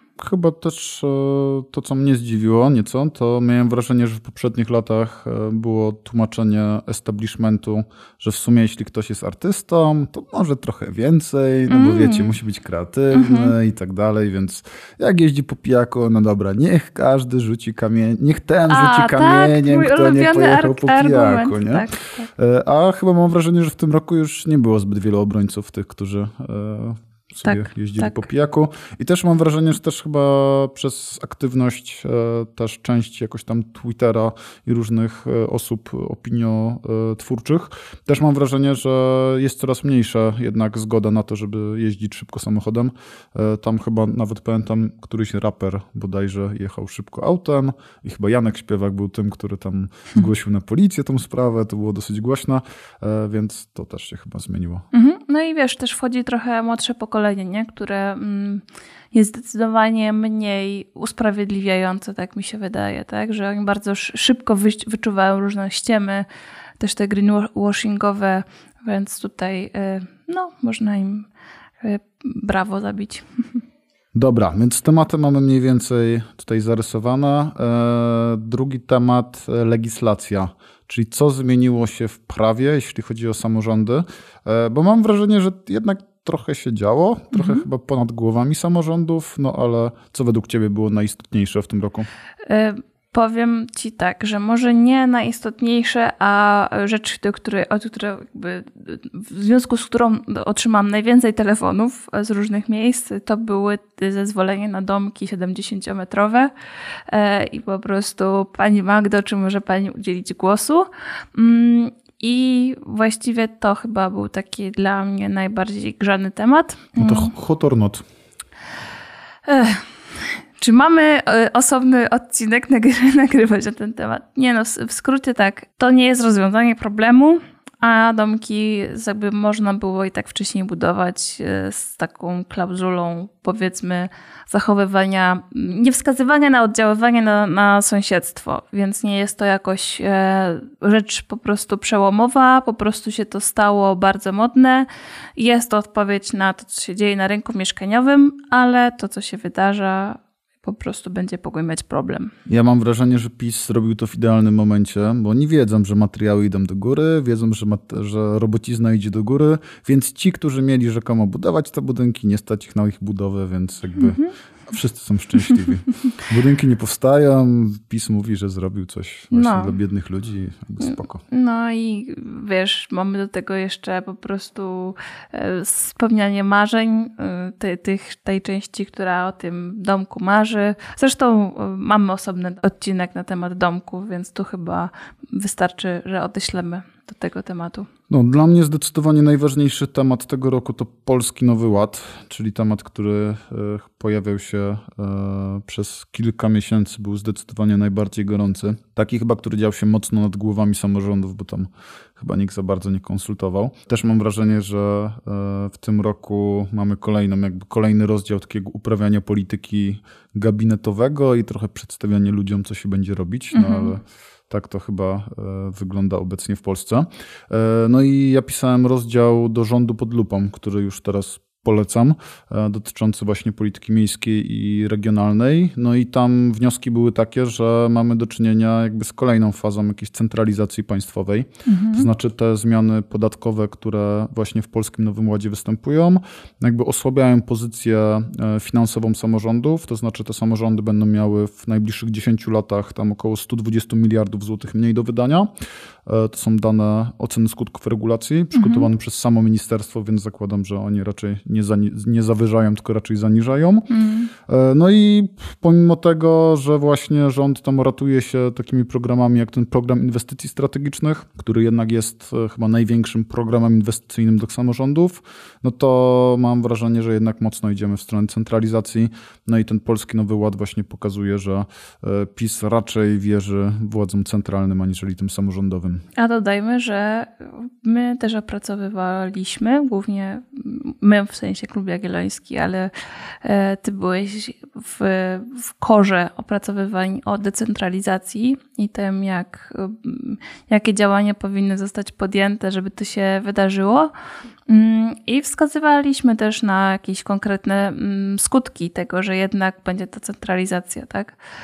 chyba też e, to, co mnie zdziwiło nieco, to miałem wrażenie, że w poprzednich latach e, było tłumaczenie establishmentu, że w sumie jeśli ktoś jest artystą, to może trochę więcej, no bo mm. wiecie, musi być kreatywny mm -hmm. i tak dalej, więc jak jeździ po pijaku, no dobra, niech każdy rzuci kamień, niech ten A, rzuci tak, kamieniem, tak, kto nie pojechał po pijaku, nie? Tak, tak. E, a chyba mam wrażenie, że w tym roku już nie było zbyt wielu obrońców tych, którzy sobie tak, jeździli tak. po pijaku. I też mam wrażenie, że też chyba przez aktywność e, też części jakoś tam Twittera i różnych e, osób opiniotwórczych, też mam wrażenie, że jest coraz mniejsza jednak zgoda na to, żeby jeździć szybko samochodem. E, tam chyba nawet pamiętam, któryś raper bodajże jechał szybko autem i chyba Janek Śpiewak był tym, który tam zgłosił na policję tą sprawę, to było dosyć głośne, więc to też się chyba zmieniło. Mhm. No i wiesz, też wchodzi trochę młodsze pokolenie, nie? które mm, jest zdecydowanie mniej usprawiedliwiające, tak mi się wydaje, tak? że oni bardzo szybko wyczuwają różne ściemy, też te greenwashingowe, więc tutaj y, no, można im y, brawo zabić. Dobra, więc tematy mamy mniej więcej tutaj zarysowane. E, drugi temat e, legislacja czyli co zmieniło się w prawie, jeśli chodzi o samorządy, e, bo mam wrażenie, że jednak trochę się działo, trochę mhm. chyba ponad głowami samorządów, no ale co według Ciebie było najistotniejsze w tym roku? Powiem Ci tak, że może nie najistotniejsze, a rzecz, do której, od której jakby, w związku z którą otrzymałam najwięcej telefonów z różnych miejsc, to były zezwolenie na domki 70-metrowe e, i po prostu Pani Magdo, czy może Pani udzielić głosu? Mm, I właściwie to chyba był taki dla mnie najbardziej grzany temat. No to mm. hot or not? Ech. Czy mamy e, osobny odcinek nagrywać na ten temat? Nie no, w skrócie tak. To nie jest rozwiązanie problemu, a domki jakby można było i tak wcześniej budować e, z taką klauzulą, powiedzmy, zachowywania, nie wskazywania na oddziaływanie na, na sąsiedztwo, więc nie jest to jakoś e, rzecz po prostu przełomowa, po prostu się to stało bardzo modne. Jest to odpowiedź na to, co się dzieje na rynku mieszkaniowym, ale to, co się wydarza, po prostu będzie pogłębiać problem. Ja mam wrażenie, że PiS zrobił to w idealnym momencie, bo oni wiedzą, że materiały idą do góry, wiedzą, że, że robocizna idzie do góry, więc ci, którzy mieli rzekomo budować te budynki, nie stać ich na ich budowę, więc jakby mhm. Wszyscy są szczęśliwi. Budynki nie powstają, PiS mówi, że zrobił coś właśnie no. dla biednych ludzi. Spoko. No i wiesz, mamy do tego jeszcze po prostu e, spełnianie marzeń e, tej, tych, tej części, która o tym domku marzy. Zresztą e, mamy osobny odcinek na temat domku, więc tu chyba wystarczy, że odeślemy do tego tematu. No, dla mnie zdecydowanie najważniejszy temat tego roku to Polski Nowy Ład, czyli temat, który e, pojawiał się e, przez kilka miesięcy, był zdecydowanie najbardziej gorący. Taki chyba, który dział się mocno nad głowami samorządów, bo tam chyba nikt za bardzo nie konsultował. Też mam wrażenie, że e, w tym roku mamy kolejną, jakby kolejny rozdział takiego uprawiania polityki gabinetowego i trochę przedstawianie ludziom, co się będzie robić, no mhm. ale tak to chyba e, wygląda obecnie w Polsce. E, no i ja pisałem rozdział do rządu pod lupą, który już teraz polecam, e, dotyczący właśnie polityki miejskiej i regionalnej. No i tam wnioski były takie, że mamy do czynienia jakby z kolejną fazą jakiejś centralizacji państwowej. Mhm. To znaczy te zmiany podatkowe, które właśnie w Polskim Nowym Ładzie występują, jakby osłabiają pozycję e, finansową samorządów, to znaczy te samorządy będą miały w najbliższych 10 latach tam około 120 miliardów złotych mniej do wydania. E, to są dane oceny skutków regulacji przygotowane mhm. przez samo ministerstwo, więc zakładam, że oni raczej nie, nie zawyżają, tylko raczej zaniżają. Mhm. No i pomimo tego, że właśnie rząd tam ratuje się takimi programami jak ten program inwestycji strategicznych, który jednak jest e, chyba największym programem inwestycyjnym dla samorządów, no to mam wrażenie, że jednak mocno idziemy w stronę centralizacji. No i ten polski Nowy Ład właśnie pokazuje, że PiS raczej wierzy władzom centralnym, aniżeli tym samorządowym. A dodajmy, że my też opracowywaliśmy, głównie my w sensie Klub Jagielloński, ale e, ty byłeś w, w korze opracowywań o decentralizacji i tym, jak, jakie działania powinny zostać podjęte, żeby to się wydarzyło. Mm, I wskazywaliśmy też na jakieś konkretne mm, skutki tego, że jednak będzie to centralizacja, tak?